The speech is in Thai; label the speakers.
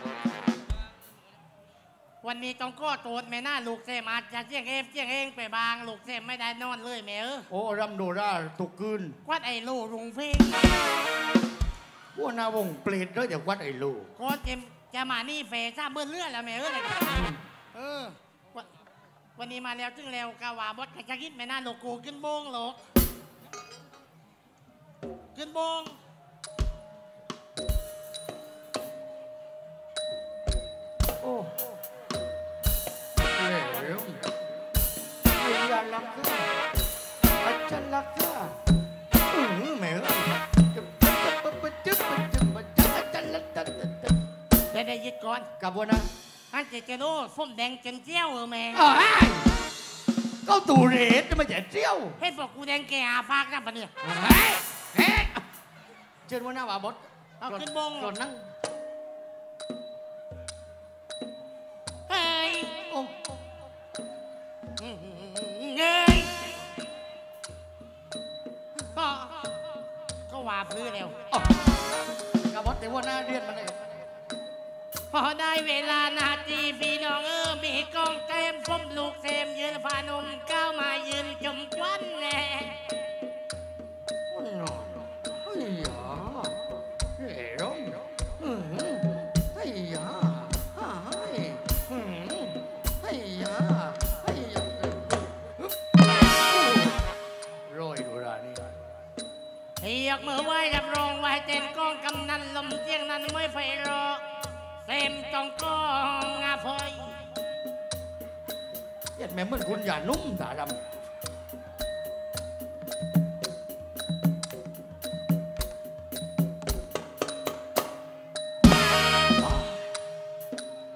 Speaker 1: วันนี้ต้องก็โตดแม่หน้าลูกเสมอาจจะเจียงเอฟเจียงเองไปบางลูกเสมไม่ได้นอนเลยแม่เออ
Speaker 2: โอ้รำโดราตุกคืน
Speaker 1: ควัดไอ้ลูรุงเพ่ง
Speaker 2: หัวหน้าวงเปรตเลยเดี๋ยววัดไอ้ลูก
Speaker 1: ก็เจมจะมานี่เฟซ่าเบิ้ลเลือดแล้วแม่เออเลยเออ วันนี้มาแล้วจึงแล้วกาวาบดกระจักยิดแม่น้าโลกูขึ้นโบงหลกขึ้นโบง
Speaker 2: โอ้เหลวไอ้ยาลักเกออาจารย์ลักเกออือแม่เอ้ยจึ๊บจึ๊บจึ๊บจึ๊บจึ๊บจึ๊บอาจารย์ลักเกอ
Speaker 1: ได้ได้ยึดก่อน
Speaker 2: กับวันหน้า
Speaker 1: ฮันเจเจโน่ส้มแดงเจนเจียวเออแม่
Speaker 2: เอ้ยก็ตูเรศจะมาแย่เจียว
Speaker 1: ให้พวกกูแดงแก่อาฟากนะปะเนี่ย
Speaker 2: เฮ้ยเฮ้ยเชิญวันหน้าว่าบด
Speaker 1: เอาขึ้นบง
Speaker 2: ก่อนนั่ง
Speaker 1: เฮ้ย
Speaker 2: โอ้
Speaker 1: เงยก็ก็ว่าพื้นแล้ว
Speaker 2: กับบดแต่ว่าหน้าเรียนมาเลย
Speaker 1: พอได้เวลานาทีพี่น้องเออมีกองเต็มฟมลูกเต็มยืนพานมก้าวมายืนจมควันแน่
Speaker 2: โอ้ยหนอเฮ้ยยเฮ้ยร้องอืมเฮ้ยยาเฮ้ยอืมเฮ้ยาเฮ้ยยาโรยดูรานี่
Speaker 1: เฮียกมือไหวรับรองไหวเต้นกองกำนันลมเสียงนั้นไม่ไฟร อเต็มจองกองอาพอย
Speaker 2: เย็ดแม่เหมือนคุณอย่านุ่มตาดำ